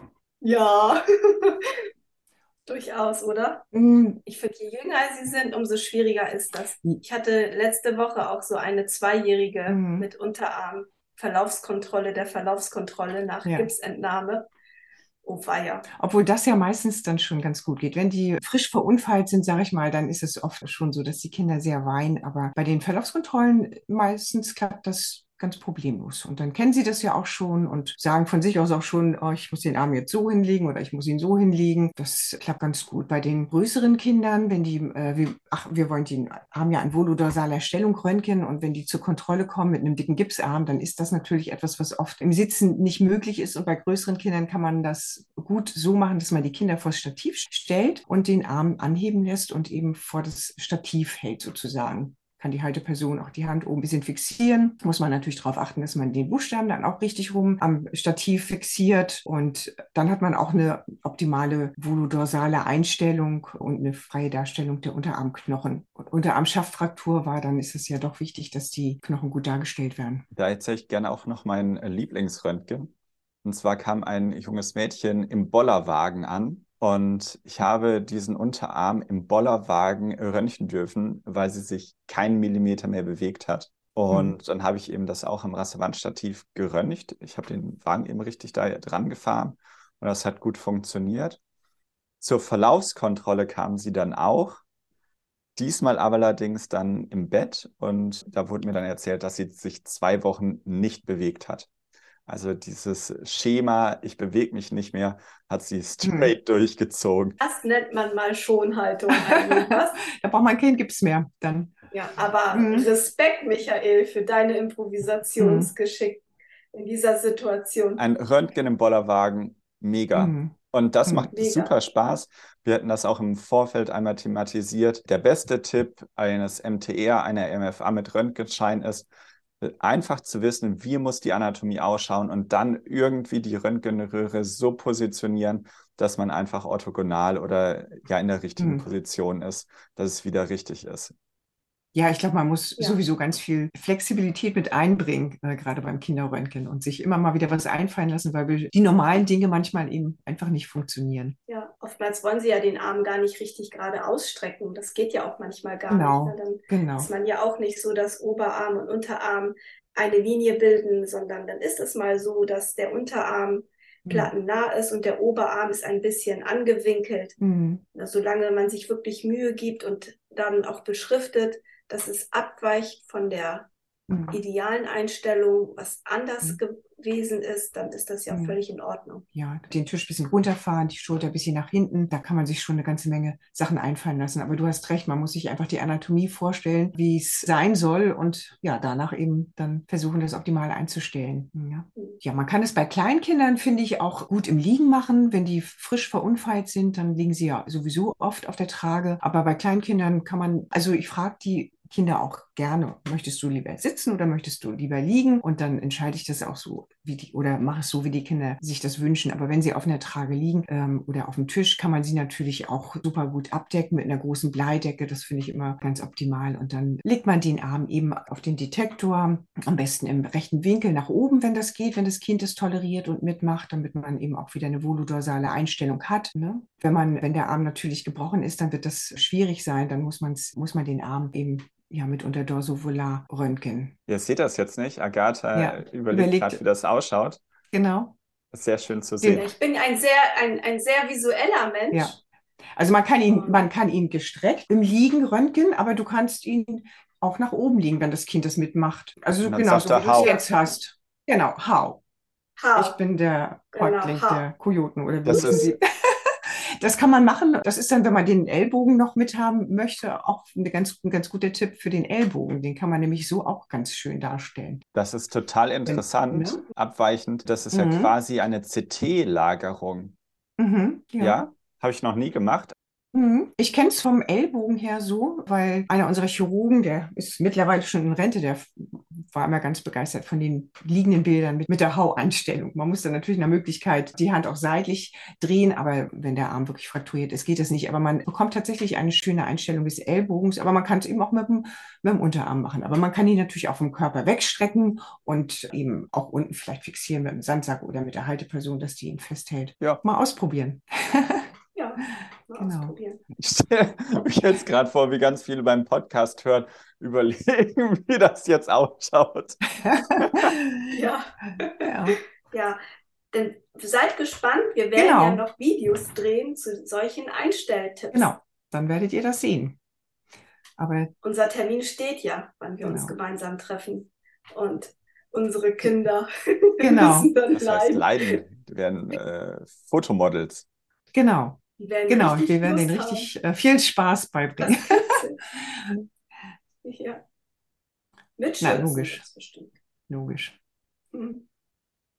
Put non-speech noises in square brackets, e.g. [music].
Ja. [laughs] Durchaus, oder? Mm. Ich finde, je jünger sie sind, umso schwieriger ist das. Ich hatte letzte Woche auch so eine Zweijährige mm. mit Unterarm. Verlaufskontrolle der Verlaufskontrolle nach ja. Gipsentnahme. Oh weia. Obwohl das ja meistens dann schon ganz gut geht. Wenn die frisch verunfallt sind, sage ich mal, dann ist es oft schon so, dass die Kinder sehr weinen. Aber bei den Verlaufskontrollen meistens klappt das ganz problemlos. Und dann kennen sie das ja auch schon und sagen von sich aus auch schon, oh, ich muss den Arm jetzt so hinlegen oder ich muss ihn so hinlegen. Das klappt ganz gut. Bei den größeren Kindern, wenn die, äh, wir, ach, wir wollen die, haben ja ein volodorsaler Stellung Röntgen und wenn die zur Kontrolle kommen mit einem dicken Gipsarm, dann ist das natürlich etwas, was oft im Sitzen nicht möglich ist. Und bei größeren Kindern kann man das gut so machen, dass man die Kinder vor das Stativ stellt und den Arm anheben lässt und eben vor das Stativ hält sozusagen kann die Halteperson auch die Hand oben ein bisschen fixieren. Muss man natürlich darauf achten, dass man den Buchstaben dann auch richtig rum am Stativ fixiert. Und dann hat man auch eine optimale voludorsale Einstellung und eine freie Darstellung der Unterarmknochen. Und Unterarmschaftfraktur war, dann ist es ja doch wichtig, dass die Knochen gut dargestellt werden. Da erzähle ich gerne auch noch mein Lieblingsröntgen. Und zwar kam ein junges Mädchen im Bollerwagen an und ich habe diesen Unterarm im Bollerwagen röntgen dürfen, weil sie sich keinen Millimeter mehr bewegt hat. Und mhm. dann habe ich eben das auch im Rassewandstativ geröntgt. Ich habe den Wagen eben richtig da dran gefahren und das hat gut funktioniert. Zur Verlaufskontrolle kam sie dann auch. Diesmal aber allerdings dann im Bett und da wurde mir dann erzählt, dass sie sich zwei Wochen nicht bewegt hat. Also dieses Schema, ich bewege mich nicht mehr, hat sie hm. straight durchgezogen. Das nennt man mal Schonhaltung. [laughs] da braucht man kein Gips mehr dann. Ja, aber hm. Respekt, Michael, für deine Improvisationsgeschick hm. in dieser Situation. Ein Röntgen im Bollerwagen, mega. Hm. Und das macht Mega. super Spaß. Wir hatten das auch im Vorfeld einmal thematisiert. Der beste Tipp eines MTR, einer MFA mit Röntgenschein ist, einfach zu wissen, wie muss die Anatomie ausschauen und dann irgendwie die Röntgenröhre so positionieren, dass man einfach orthogonal oder ja in der richtigen hm. Position ist, dass es wieder richtig ist. Ja, ich glaube, man muss ja. sowieso ganz viel Flexibilität mit einbringen, äh, gerade beim Kinderröntgen und sich immer mal wieder was einfallen lassen, weil die normalen Dinge manchmal eben einfach nicht funktionieren. Ja, oftmals wollen sie ja den Arm gar nicht richtig gerade ausstrecken. Das geht ja auch manchmal gar genau. nicht. Ne? Dann genau. ist man ja auch nicht so, dass Oberarm und Unterarm eine Linie bilden, sondern dann ist es mal so, dass der Unterarm mhm. plattennah ist und der Oberarm ist ein bisschen angewinkelt. Mhm. Solange man sich wirklich Mühe gibt und dann auch beschriftet, dass es abweicht von der mhm. idealen Einstellung, was anders mhm. gewesen ist, dann ist das ja mhm. völlig in Ordnung. Ja, den Tisch ein bisschen runterfahren, die Schulter ein bisschen nach hinten, da kann man sich schon eine ganze Menge Sachen einfallen lassen. Aber du hast recht, man muss sich einfach die Anatomie vorstellen, wie es sein soll und ja, danach eben dann versuchen, das optimal einzustellen. Ja, mhm. ja man kann es bei Kleinkindern, finde ich, auch gut im Liegen machen. Wenn die frisch verunfallt sind, dann liegen sie ja sowieso oft auf der Trage. Aber bei Kleinkindern kann man, also ich frage die Kinder auch gerne, möchtest du lieber sitzen oder möchtest du lieber liegen? Und dann entscheide ich das auch so, wie die, oder mache es so, wie die Kinder sich das wünschen. Aber wenn sie auf einer Trage liegen ähm, oder auf dem Tisch, kann man sie natürlich auch super gut abdecken mit einer großen Bleidecke. Das finde ich immer ganz optimal. Und dann legt man den Arm eben auf den Detektor, am besten im rechten Winkel nach oben, wenn das geht, wenn das Kind es toleriert und mitmacht, damit man eben auch wieder eine voludorsale Einstellung hat. Ne? Wenn man, wenn der Arm natürlich gebrochen ist, dann wird das schwierig sein. Dann muss man muss man den Arm eben ja, mit unter Dorsovolar Röntgen. Ihr seht das jetzt nicht. Agatha ja, überlegt, überlegt gerade, wie das ausschaut. Genau. Das ist sehr schön zu sehen. Ich bin ein sehr, ein, ein sehr visueller Mensch. Ja. Also man kann ihn, man kann ihn gestreckt im Liegen röntgen, aber du kannst ihn auch nach oben liegen, wenn das Kind das mitmacht. Also genau so, wie du es jetzt hast. Genau, how. how. Ich bin der genau, Häuptling der Kojoten oder wie das ist, Sie? Das kann man machen. Das ist dann, wenn man den Ellbogen noch mit haben möchte, auch eine ganz, ein ganz guter Tipp für den Ellbogen. Den kann man nämlich so auch ganz schön darstellen. Das ist total interessant, ne? abweichend. Das ist Mhm. ja quasi eine CT-Lagerung. Mhm, Ja, habe ich noch nie gemacht. Mhm. Ich kenne es vom Ellbogen her so, weil einer unserer Chirurgen, der ist mittlerweile schon in Rente, der war immer ganz begeistert von den liegenden Bildern mit, mit der Hauanstellung. Man muss dann natürlich nach Möglichkeit die Hand auch seitlich drehen, aber wenn der Arm wirklich frakturiert ist, geht das nicht. Aber man bekommt tatsächlich eine schöne Einstellung des Ellbogens, aber man kann es eben auch mit dem, mit dem Unterarm machen. Aber man kann ihn natürlich auch vom Körper wegstrecken und eben auch unten vielleicht fixieren mit dem Sandsack oder mit der Halteperson, dass die ihn festhält. Ja. Mal ausprobieren. [laughs] Mal Genau. ausprobieren. [laughs] Ich stelle mich jetzt gerade vor, wie ganz viele beim Podcast hören, [laughs] überlegen, wie das jetzt ausschaut. [laughs] Ja, ja. ja. Denn seid gespannt, wir werden Genau. ja noch Videos drehen zu solchen Einstelltipps. Genau, dann werdet ihr das sehen. Aber Unser Termin steht ja, wann wir uns Genau. gemeinsam treffen. Und unsere Kinder Genau. müssen dann Das heißt, leiden. leiden. Die werden äh, Fotomodels. genau, Die werden genau, richtig wir werden Lust denen haben. richtig äh, viel Spaß beibringen. [laughs] Ja. Mit Na, Schürzen logisch. Logisch. Mhm.